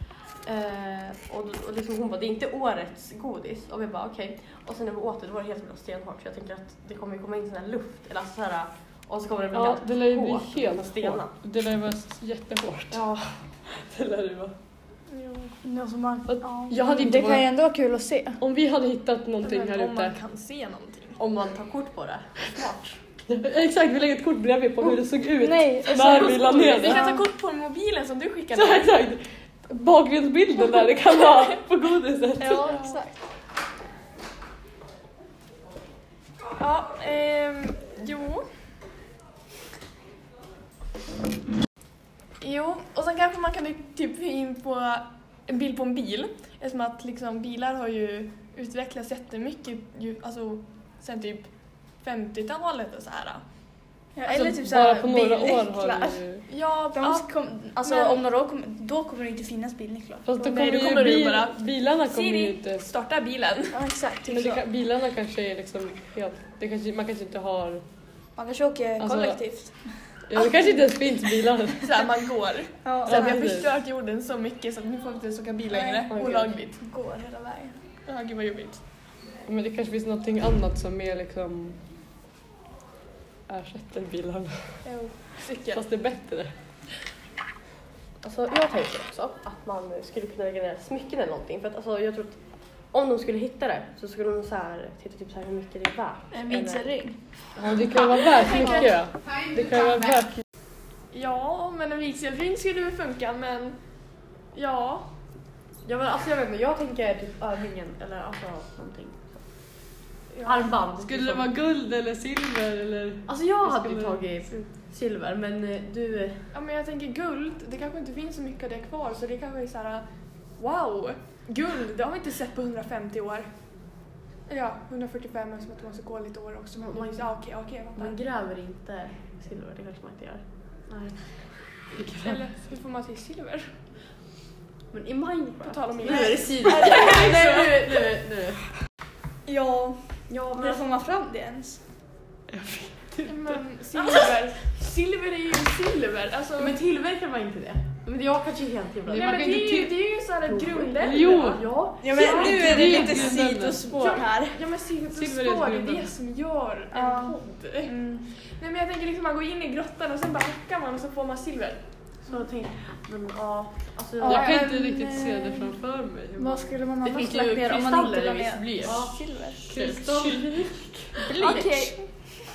Eh, och, då- och liksom hon bara, det är inte årets godis. Och vi bara okej. Och sen när vi åt det då var det helt jävla stenhårt så jag tänker att det kommer ju komma in sån här luft eller alltså så här och så kommer det bli Ja, helt det lär ju bli hårt, liksom helt stenar. hårt. Det lär ju vara jättehårt. Ja, Det lär ju vara. Jo. inte. Alltså man, Att- ja. jag hade inte det kan varit- ju ändå vara kul att se. Om vi hade hittat någonting Men här om man ute. kan se någonting. om man tar kort på det. Smart. Exakt, vi lägger ett kort bredvid på hur det såg ut Nej, när vi la ner Alltså, Vi kan det. ta kort på mobilen som du skickade. Så, exakt! Bakgrundsbilden där det kan vara på godiset. Ja, exakt. Ja, ehm, jo. Jo, och sen kanske man kan typ få in på en bild på en bil. Eftersom att liksom, bilar har ju utvecklats jättemycket ju, alltså, sen typ 50-talet och så här. Ja, Alltså, eller typ så bara här på några år bilnycklar. har det ju... Ja, De ja, kom, alltså men- om några år kommer, då kommer det inte finnas bilnycklar. Fast då Nej, kommer, då ju kommer det ju bil, bara- bilarna kommer ju Siri, inte... starta bilen. Ja exakt, typ Men det, så. kan- bilarna kanske är liksom helt... Det kanske, man kanske inte har... Man kanske åker Alltså- kollektivt. Ja, det kanske inte ens finns bilar. Så här, man går. Ja, Så här, vi men har precis. förstört jorden så mycket så att nu får vi inte ens åka bil längre. Åh, gud. Olagligt. går hela vägen. Ja, gud vad jobbigt. Men det kanske finns någonting annat som mer liksom ersätter bilarna. Jo. Cykel. Fast det är bättre. Alltså, jag tänker också att man skulle kunna lägga ner smycken eller någonting. För att, alltså, jag tror att om de skulle hitta det så skulle de så här, titta typ så här hur mycket det är värt. En Eller- vigselring. Ja, det kan ju vara värt mycket. ja. Det kan ju vara värt Ja, men en vigselring skulle väl funka men ja. Ja, men, alltså, jag vet inte, jag tänker typ örhängen eller alltså, någonting. Armband. Skulle liksom. det vara guld eller silver eller? Alltså jag Det hade ju skulle- tagit silver men eh, du... eh, Ja men jag tänker guld, det kanske inte finns så mycket av det kvar så det kanske är så här wow, guld, det har vi inte sett på 150 år. Ja, 145 eftersom att det var så dåligt år också men man just, ja okej, okej, jag Man fattar. gräver inte silver, det kanske man inte gör. Nej. Eller hur får man till silver? Men i Minecraft... På tal om Nu Minecraft. är det silver. Nej, nu, nu, nu. Ja, Ja, men hur alltså, får man fram det ens? Men Typ. silver, silver är ju silver. Alltså, men tillverkar man inte det? Men jag kanske är helt jävla... nej, man men det, kan ju är ju, till- det är ju så här grundämne. Jo. va? Ja. Ja men nu det är det är lite ju grunden. sidospår här. Ja men silver, Silver är står, ett det är grundämne. det som gör en Ja. podd. Mm. Nej men jag tänker liksom man går in i grottan och sen bara hackar man och så får man silver. Så jag tänkte, men ja. Alltså, Ja, Jag kan men, inte riktigt se det eh, framför mig. hur man- Vad skulle man Det ha finns fast ju lagt ner om man inte kristaller la i viss ner bly. silver? Typ. Kristall. Okej.